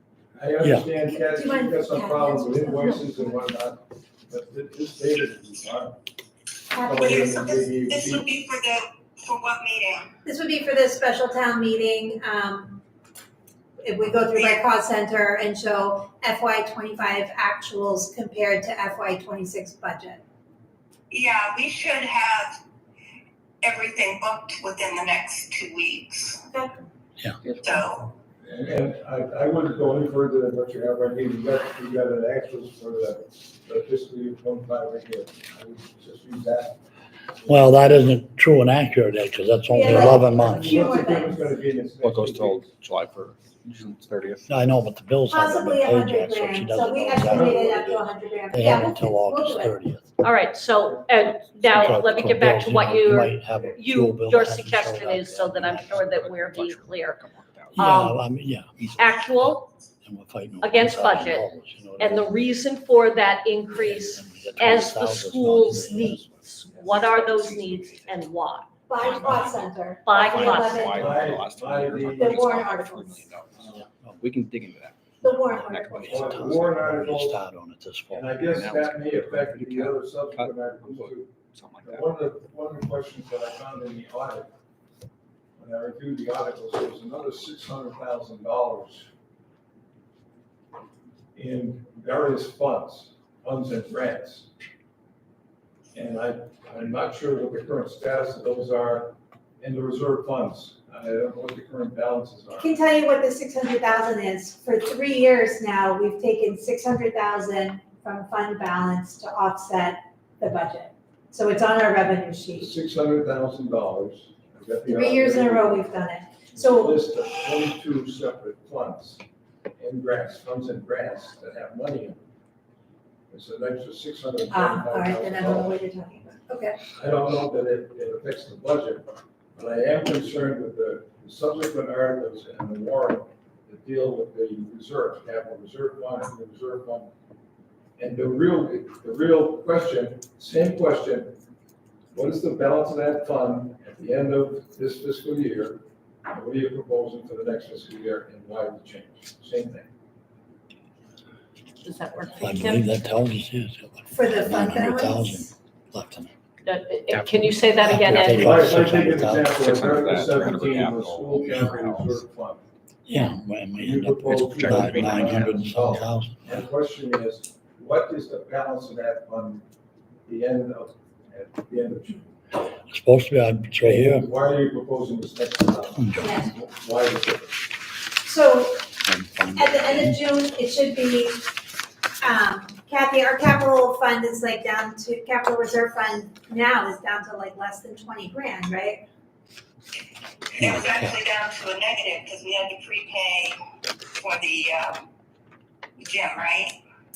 I understand Yeah. Kathy, she's got some problems with invoices and whatnot, but thi- this data is fine. Kathy, Okay. This, this would be for the, for what meeting? This would be for the special town meeting, um, if we go through by cost center and show FY twenty-five actuals compared to FY twenty-six budget. Yeah, we should have everything booked within the next two weeks. Okay. Yeah. So, And, and I, I wouldn't go any further than what you have right here, you got, you got an actuals for the, the fiscal year twenty-five right here. I would just use that. Well, that isn't true and accurate, because that's only Yeah. eleven months. Few more What's the difference gonna be in this What next goes week? till July first, June thirtieth? I know, but the bills haven't Possibly been a paid hundred yet, so she grand, doesn't so know we exactly. estimated up to a hundred grand. They Yeah, have we'll until fix- we'll August do it. thirtieth. All right, so, uh, now, let me get back to what you, you, your suggestion is, so that I'm sure that we're being clear. Yeah, um, I mean, yeah. Actual, And we're fighting over against budget, $1,000, you know what I and the mean? reason for that increase And we get as the $20,000 is not school's even- needs. What are those needs and why? By cost center. By The cost. 11 The warrant articles. Yeah, no, We can dig into that. The warrant Next articles. it's a Well, tough the warrant one. We're gonna article- Start on it this fall. And I guess that may affect the other subsequent articles too. Something like And that. One of the, one of the questions that I found in the audit, when I reviewed the articles, there was another six hundred thousand dollars in various funds, funds and grants. And I, I'm not sure what the current status of those are in the reserve funds. I don't know what the current balances I are. can tell you what the six hundred thousand is. For three years now, we've taken six hundred thousand from fund balance to offset the budget. So it's on our revenue sheet. Six hundred thousand dollars. Three years in a row, we've done it. So- List of twenty-two separate funds and grants, funds and grants that have money in them. It's an extra six hundred and Ah, twenty-five all right, then thousand I don't know dollars. what you're talking about. Okay. I don't know that it, it affects the budget, but I am concerned with the subsequent articles and the warrant that deal with the reserve, capital reserve fund, and the reserve fund. And the real, the real question, same question, what is the balance of that fund at the end of this fiscal year? And what are you proposing for the next fiscal year and why the change? Same thing. Does that work for I you, Kim? believe that tells us, yes. For the fund 900,000 balance? Left in it. Uh, uh, Can you say that again, Yeah. Ed? If I, if I take an example, Six of hundred Article thousand, seventeen, capital, the school capital reserve fund. Yeah, when we You end up propose with projected to about be nine hundred and some thousand. My question is, what is the balance of that fund at the end of, at the end of June? It's supposed to be, I'd say here, Why are you proposing this next amount? Yes. Why is it? So and find At the out. end of June, it should be, um, Kathy, our capital fund is like down to, capital reserve fund now is down to like less than twenty grand, right? it was actually down to a negative, because we had to prepay for the, um, gym, right?